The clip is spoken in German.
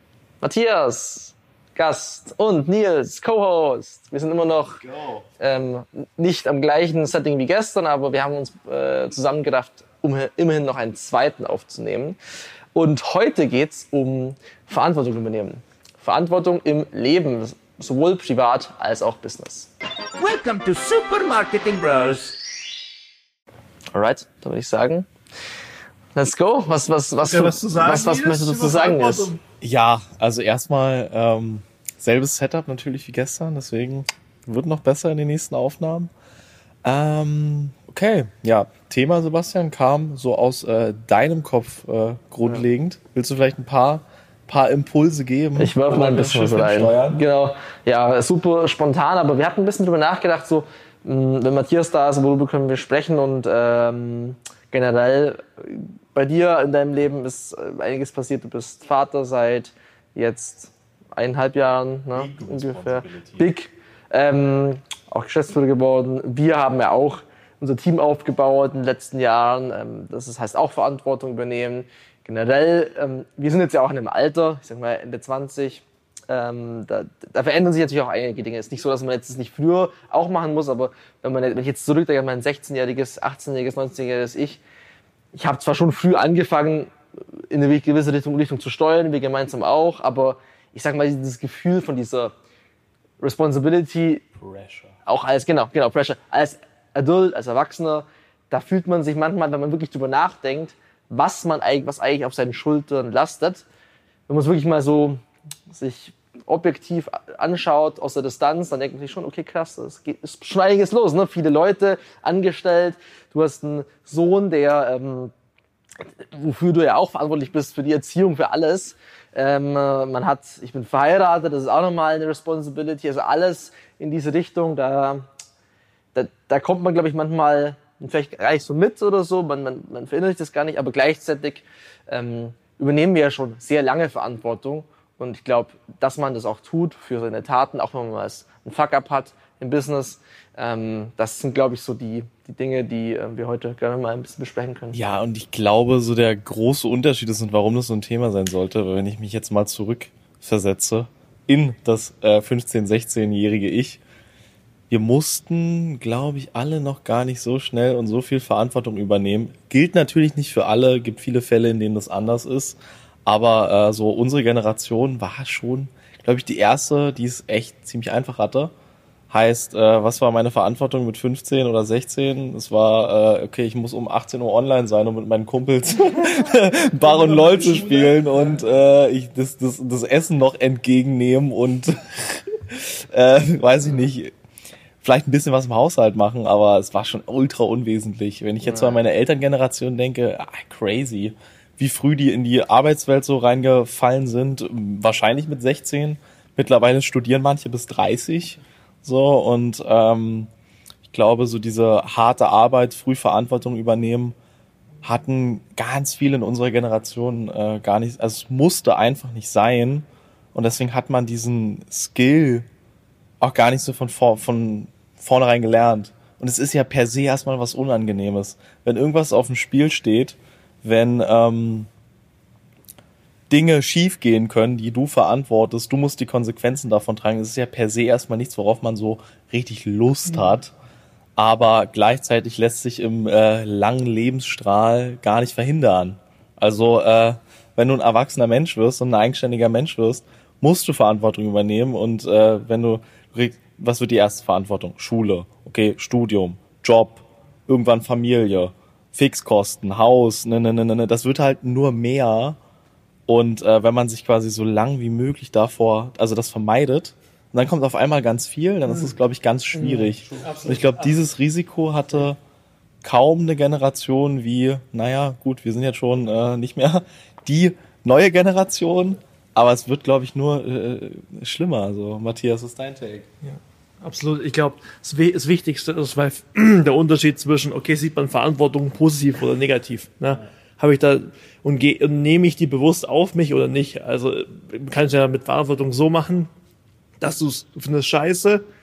Matthias, Gast und Nils, Co-Host. Wir sind immer noch ähm, nicht am gleichen Setting wie gestern, aber wir haben uns äh, zusammengedacht, um immerhin noch einen zweiten aufzunehmen. Und heute geht's um Verantwortung übernehmen. Verantwortung im Leben, sowohl privat als auch Business. Welcome to Super Marketing Bros. Alright, dann würde ich sagen, let's go. Was, was, was, Ja, was sagen, was, was möchtest du zu sagen ist? Ja, also erstmal ähm, selbes Setup natürlich wie gestern, deswegen wird noch besser in den nächsten Aufnahmen. Ähm, okay, ja, Thema Sebastian kam so aus äh, deinem Kopf äh, grundlegend. Willst du vielleicht ein paar paar Impulse geben? Ich werfe mal ein bisschen was rein. steuern? Genau. Ja, super spontan, aber wir hatten ein bisschen drüber nachgedacht, so, mh, wenn Matthias da ist, worüber können wir sprechen und ähm, generell bei dir in deinem Leben ist äh, einiges passiert. Du bist Vater seit jetzt eineinhalb Jahren, ne, Big ungefähr. Big. Ähm, auch Geschäftsführer geworden. Wir haben ja auch unser Team aufgebaut in den letzten Jahren. Ähm, das heißt auch Verantwortung übernehmen. Generell, ähm, wir sind jetzt ja auch in einem Alter, ich sag mal Ende 20. Ähm, da, da verändern sich natürlich auch einige Dinge. Es ist nicht so, dass man jetzt das nicht früher auch machen muss, aber wenn, man, wenn ich jetzt zurückdenke an mein 16-jähriges, 18-jähriges, 19-jähriges Ich, ich habe zwar schon früh angefangen, in eine gewisse Richtung, Richtung zu steuern, wir gemeinsam auch, aber ich sag mal, dieses Gefühl von dieser Responsibility Pressure. auch als, genau, genau, Pressure, als Adult, als Erwachsener, da fühlt man sich manchmal, wenn man wirklich drüber nachdenkt, was man eigentlich, was eigentlich auf seinen Schultern lastet, wenn man es wirklich mal so sich objektiv anschaut aus der Distanz, dann denkt man sich schon, okay, krass, es ist schon einiges los, ne? Viele Leute angestellt, du hast einen Sohn, der, ähm, wofür du ja auch verantwortlich bist, für die Erziehung, für alles. Ähm, äh, man hat, ich bin verheiratet, das ist auch nochmal eine Responsibility, also alles in diese Richtung, da, da, da kommt man, glaube ich, manchmal vielleicht gar nicht so mit oder so, man, man, man verinnerlicht das gar nicht, aber gleichzeitig ähm, übernehmen wir ja schon sehr lange Verantwortung und ich glaube, dass man das auch tut für seine Taten, auch wenn man mal einen Fuck-up hat im Business, ähm, das sind, glaube ich, so die, die Dinge, die äh, wir heute gerne mal ein bisschen besprechen können. Ja, und ich glaube, so der große Unterschied ist und warum das so ein Thema sein sollte, weil wenn ich mich jetzt mal zurückversetze in das äh, 15-, 16-jährige Ich, wir mussten, glaube ich, alle noch gar nicht so schnell und so viel Verantwortung übernehmen. Gilt natürlich nicht für alle, gibt viele Fälle, in denen das anders ist. Aber äh, so unsere Generation war schon, glaube ich, die erste, die es echt ziemlich einfach hatte. Heißt, äh, was war meine Verantwortung mit 15 oder 16? Es war, äh, okay, ich muss um 18 Uhr online sein, um mit meinen Kumpels Bar und LOL zu spielen und äh, ich das, das, das Essen noch entgegennehmen und äh, weiß ich nicht, vielleicht ein bisschen was im Haushalt machen, aber es war schon ultra unwesentlich. Wenn ich jetzt so an meine Elterngeneration denke, ah, crazy, wie früh die in die Arbeitswelt so reingefallen sind, wahrscheinlich mit 16. Mittlerweile studieren manche bis 30. So, und ähm, ich glaube, so diese harte Arbeit, früh Verantwortung übernehmen, hatten ganz viele in unserer Generation äh, gar nicht, also es musste einfach nicht sein. Und deswegen hat man diesen Skill auch gar nicht so von, vor, von vornherein gelernt. Und es ist ja per se erstmal was Unangenehmes. Wenn irgendwas auf dem Spiel steht, wenn ähm, Dinge schiefgehen können, die du verantwortest, du musst die Konsequenzen davon tragen. Das ist ja per se erstmal nichts, worauf man so richtig Lust hat. Aber gleichzeitig lässt sich im äh, langen Lebensstrahl gar nicht verhindern. Also äh, wenn du ein erwachsener Mensch wirst und ein eigenständiger Mensch wirst, musst du Verantwortung übernehmen. Und äh, wenn du, was wird die erste Verantwortung? Schule, okay, Studium, Job, irgendwann Familie, Fixkosten, Haus, ne, ne, ne, ne, ne. Das wird halt nur mehr. Und äh, wenn man sich quasi so lang wie möglich davor, also das vermeidet, und dann kommt auf einmal ganz viel, dann ist es, glaube ich, ganz schwierig. Und ich glaube, dieses Risiko hatte kaum eine Generation wie, naja, gut, wir sind jetzt schon äh, nicht mehr die neue Generation, aber es wird, glaube ich, nur äh, schlimmer. Also, Matthias, was ist dein Take? Absolut. Ich glaube, das, Wi- das Wichtigste ist, weil der Unterschied zwischen, okay, sieht man Verantwortung positiv oder negativ. Ne? Habe ich da und, und nehme ich die bewusst auf mich oder nicht? Also kann ich ja mit Verantwortung so machen, dass du es findest scheiße,